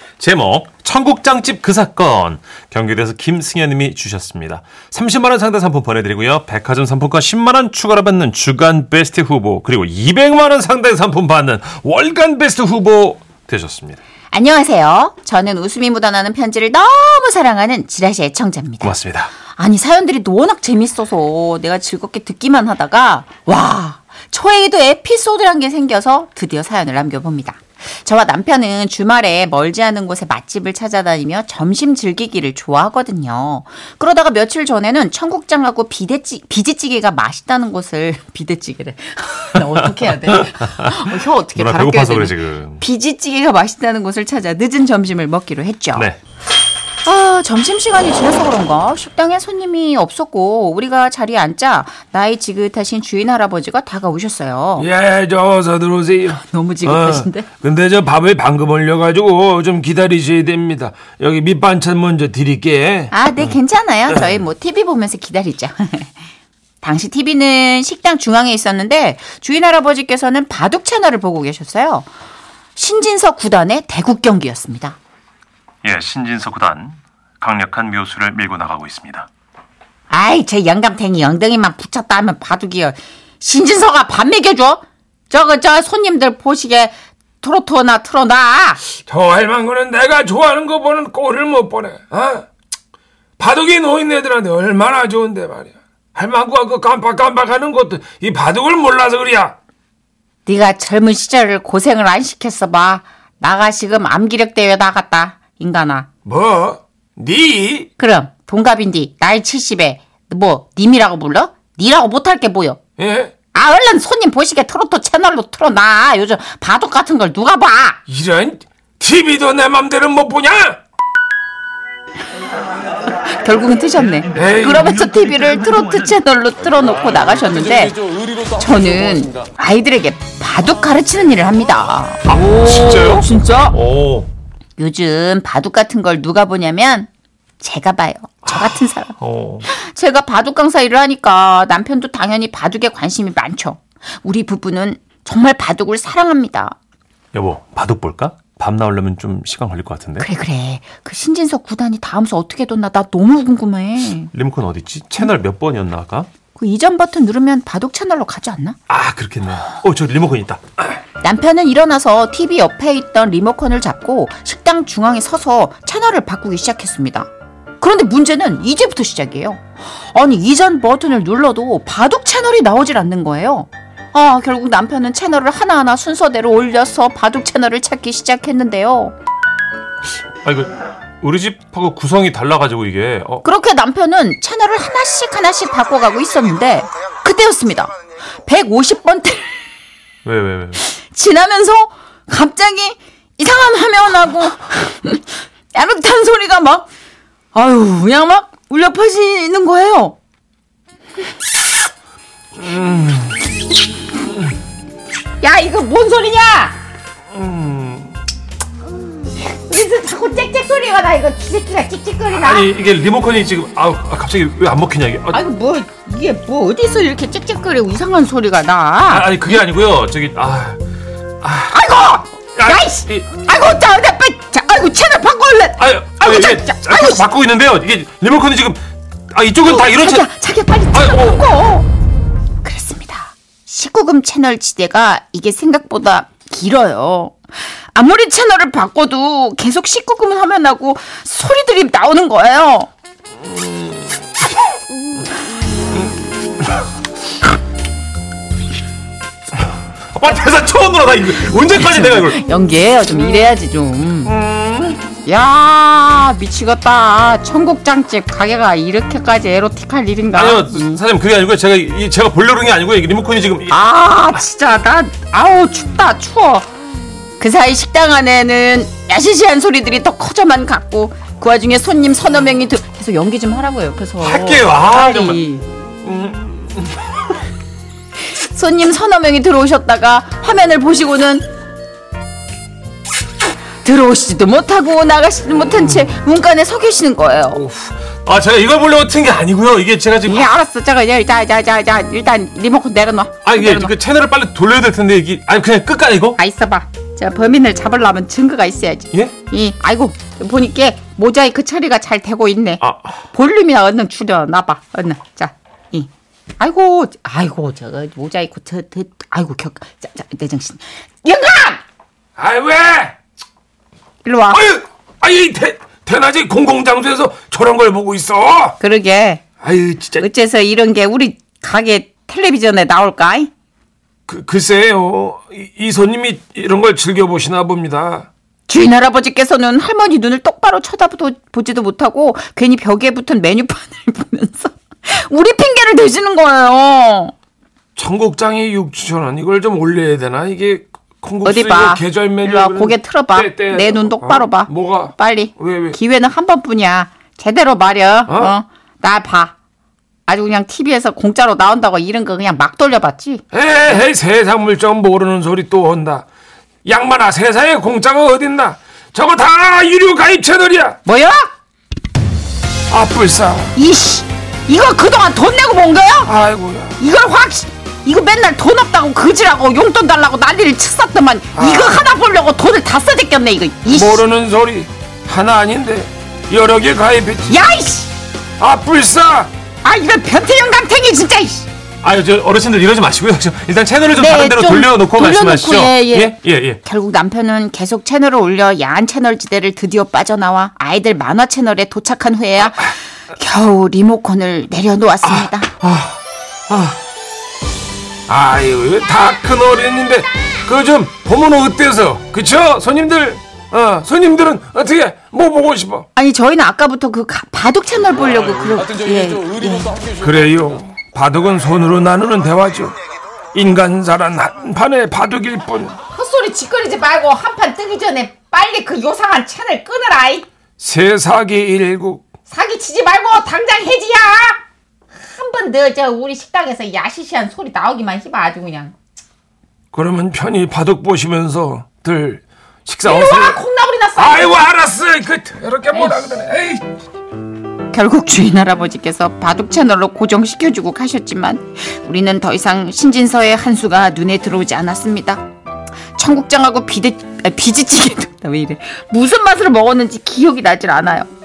제목 청국장집 그 사건 경기도에서 김승현님이 주셨습니다. 30만 원 상당 상품 보내드리고요. 백화점 상품권 10만 원 추가로 받는 주간 베스트 후보 그리고 200만 원 상당 상품 받는 월간 베스트 후보 되셨습니다. 안녕하세요. 저는 웃음이 묻어나는 편지를 너무 사랑하는 지라시 애청자입니다. 고맙습니다. 아니 사연들이 워낙 재밌어서 내가 즐겁게 듣기만 하다가 와 저에게도 에피소드란 게 생겨서 드디어 사연을 남겨봅니다. 저와 남편은 주말에 멀지 않은 곳에 맛집을 찾아다니며 점심 즐기기를 좋아하거든요. 그러다가 며칠 전에는 청국장하고 비대찌, 비지찌개가 맛있다는 곳을 비대찌개래. 나 어떻게 해야 돼? 어, 혀 어떻게 누나 바람 껴야 배고파서 그래 되니? 지금. 비지찌개가 맛있다는 곳을 찾아 늦은 점심을 먹기로 했죠. 네. 아, 점심시간이 지나서 그런가? 식당에 손님이 없었고, 우리가 자리에 앉자, 나이 지긋하신 주인 할아버지가 다가오셨어요. 예, 저 어서 들어오세요. 너무 지긋하신데? 어, 근데 저 밥을 방금 올려가지고 좀 기다리셔야 됩니다. 여기 밑반찬 먼저 드릴게. 아, 네, 괜찮아요. 저희 뭐, TV 보면서 기다리죠. 당시 TV는 식당 중앙에 있었는데, 주인 할아버지께서는 바둑 채널을 보고 계셨어요. 신진서 구단의 대국 경기였습니다. 예, 신진서 구단 강력한 묘수를 밀고 나가고 있습니다. 아이, 제 영감탱이 엉덩이만 붙였다 하면 바둑이요. 신진서가 밥 먹여줘? 저거, 저 손님들 보시게 트로트나 틀어놔. 저 할망구는 내가 좋아하는 거 보는 꼴을 못 보네. 어? 바둑이 노인네들한테 얼마나 좋은데 말이야. 할망구가 그 깜빡깜빡하는 것도 이 바둑을 몰라서 그래야. 네가 젊은 시절을 고생을 안 시켰어 봐. 나가 지금 암기력 대회 나갔다. 인간아. 뭐? 니? 그럼 동갑인디 나이 70에 뭐 님이라고 불러? 니라고 못할 게 보여. 예? 아 얼른 손님 보시게 트로트 채널로 틀어놔. 요즘 바둑 같은 걸 누가 봐. 이런 TV도 내 맘대로 못 보냐? 결국은 트셨네. 에이, 그러면서 TV를 트로트 채널로 틀어놓고 나가셨는데 저는 아이들에게 바둑 가르치는 일을 합니다. 진짜요? 진짜? 오, 요즘 바둑 같은 걸 누가 보냐면 제가 봐요. 저 같은 사람. 어. 제가 바둑 강사 일을 하니까 남편도 당연히 바둑에 관심이 많죠. 우리 부부는 정말 바둑을 사랑합니다. 여보 바둑 볼까? 밤 나오려면 좀 시간 걸릴 것 같은데. 그래 그래. 그 신진석 구단이 다음 수 어떻게 뒀나 나 너무 궁금해. 리모컨 어디 있지? 채널 몇 번이었나 아까? 그 이전 버튼 누르면 바둑 채널로 가지 않나? 아 그렇겠네. 어 저 리모컨 있다. 남편은 일어나서 TV 옆에 있던 리모컨을 잡고 식당 중앙에 서서 채널을 바꾸기 시작했습니다. 그런데 문제는 이제부터 시작이에요. 아니, 이전 버튼을 눌러도 바둑 채널이 나오질 않는 거예요. 아, 결국 남편은 채널을 하나하나 순서대로 올려서 바둑 채널을 찾기 시작했는데요. 아 이거 우리 집하고 구성이 달라가지고 이게 어, 그렇게 남편은 채널을 하나씩 하나씩 바꿔가고 있었는데, 그때였습니다. 150번째 왜 왜 왜? 왜? 지나면서 갑자기 이상한 화면하고 야릇한 소리가 막 아유 그냥 막 울려 퍼지는 거예요. 야 이거 뭔 소리냐? 음. 무슨 자꾸 짹짹 소리가 나 이거 기새끼가 짹짹거리나? 아니 이게 리모컨이 지금 아, 아, 갑자기 왜 안 먹히냐 이게. 아, 아이고 뭐 이게 뭐 어디서 이렇게 짹짹거리고 이상한 소리가 나? 아, 니 그게 아니고요. 저기 아 아이고 아, 야이씨 이- 아이고 자 내가 빨리 자 아이고 채널 바꿔올래 아유 아이고, 아유 이게 자, 자, 아, 아이고, 계속 바꾸고 있는데요. 이게 리모컨이 지금 아 이쪽은 다 이런 채. 자기야, 자기야 빨리 아이고. 찾아보고. 그렇습니다. 19금 채널 지대가 이게 생각보다 길어요. 아무리 채널을 바꿔도 계속 19금 화면하고 소리들이 나오는 거예요. 아 대사 처음 들어 나 이거 언제까지 내가 이걸. 연기해요. 좀 일해야지 좀. 야 미치겠다. 청국장집 가게가 이렇게까지 에로틱할 일인가? 아니요 음. 사장님, 사장님 그게 아니고요. 제가 이 제가 보려는 게 아니고요. 이게 리모컨이 지금 이- 아 진짜 나 아우 춥다 추워 그 사이 식당 안에는 야시시한 소리들이 더 커져만 갔고 그 와중에 손님 서너 명이 들... 계속 연기 좀 하라고 옆에서 할게요. 아 정말. 빨리. 손님 서너 명이 들어오셨다가 화면을 보시고는 들어오시지도 못하고 나가시지도 못한 채 문간에 서 계시는 거예요. 아 제가 이걸 보려고 튼 게 아니고요. 이게 제가 지금 예, 알았어. 잠깐, 야, 자, 자, 자, 자, 일단 리모컨 내려놔. 아 이게 내려놔. 그 채널을 빨리 돌려야 될 텐데 이게 아니 그냥 끝까지 이거 아 있어봐. 자, 범인을 잡으려면 증거가 있어야지. 예? 이, 아이고, 보니까 모자이크 처리가 잘 되고 있네. 아, 볼륨이나 얼른 줄여놔봐. 얼른. 자, 이. 아이고, 아이고, 저거 모자이크, 저, 저, 아이고, 격, 자, 자, 내 정신. 영감! 아이 왜? 일로 와. 아유, 아이 대, 대낮에 공공장소에서 저런 걸 보고 있어. 그러게. 아유 진짜 어째서 이런 게 우리 가게 텔레비전에 나올까? 이? 그, 글쎄요. 이, 이 손님이 이런 걸 즐겨 보시나 봅니다. 주인 할아버지께서는 할머니 눈을 똑바로 쳐다보지도 못하고 괜히 벽에 붙은 메뉴판을 보면서 우리 핑계를 대시는 거예요. 청국장이 6천 원 이걸 좀 올려야 되나 이게 콩국수 어디 이거 봐. 계절 메뉴 일로 와, 그런- 고개 틀어봐. 떼- 떼- 내 눈 똑바로 어? 봐. 뭐가 빨리. 왜 왜? 기회는 한 번뿐이야. 제대로 말여. 어? 어? 나 봐. 아주 그냥 TV에서 공짜로 나온다고 이런 거 그냥 막 돌려봤지. 에이 세상 물정 모르는 소리 또 한다. 양반아 세상에 공짜가 어딨나? 저거 다 유료 가입 채널이야. 뭐야? 아 불쌍. 이씨. 이거 그동안 돈 내고 본 거야? 아이고야. 이걸 확 이거 맨날 돈 없다고 그지라고 용돈 달라고 난리를 쳤었더만 아. 이거 하나 보려고 돈을 다 써댔겠네 이거. 이씨. 모르는 소리 하나 아닌데 여러 개 가입했지. 야 이씨. 아 불쌍. 아 이런 변태 영감탱이 진짜 이씨. 아유, 저 어르신들 이러지 마시고요. 저 일단 채널을 좀 네, 다른 데로 좀 돌려놓고, 돌려놓고, 말씀하시죠. 예, 예. 예, 예. 예. 결국 남편은 계속 채널을 올려 야한 채널 지대를 드디어 빠져나와 아이들 만화 채널에 도착한 후에야 겨우 리모컨을 내려놓았습니다. 아유 다 큰 어른인데 그거 좀 보면 어때서 그쵸 손님들 어 손님들은 어떻게 뭐 보고 싶어 아니 저희는 아까부터 그 가- 바둑 채널 보려고 그러 예, 예. 그래요 바둑은 손으로 나누는 대화죠 인간사란 한 판의 바둑일 뿐 헛소리 짓거리지 말고 한판 뜨기 전에 빨리 그 요상한 채널 끊어라. 세사기 일국 사기치지 말고 당장 해지야. 한 번 더 저 우리 식당에서 야시시한 소리 나오기만 해봐 아주 그냥. 그러면 편히 바둑 보시면서 들 식사 어서 콩나물이나 아이고 알았어 그 이렇게 뭐라 그러네 에이 결국 주인 할아버지께서 바둑 채널로 고정시켜주고 가셨지만 우리는 더 이상 신진서의 한수가 눈에 들어오지 않았습니다. 청국장하고 비대, 아, 비지찌개도 나왜 이래 무슨 맛으로 먹었는지 기억이 나질 않아요.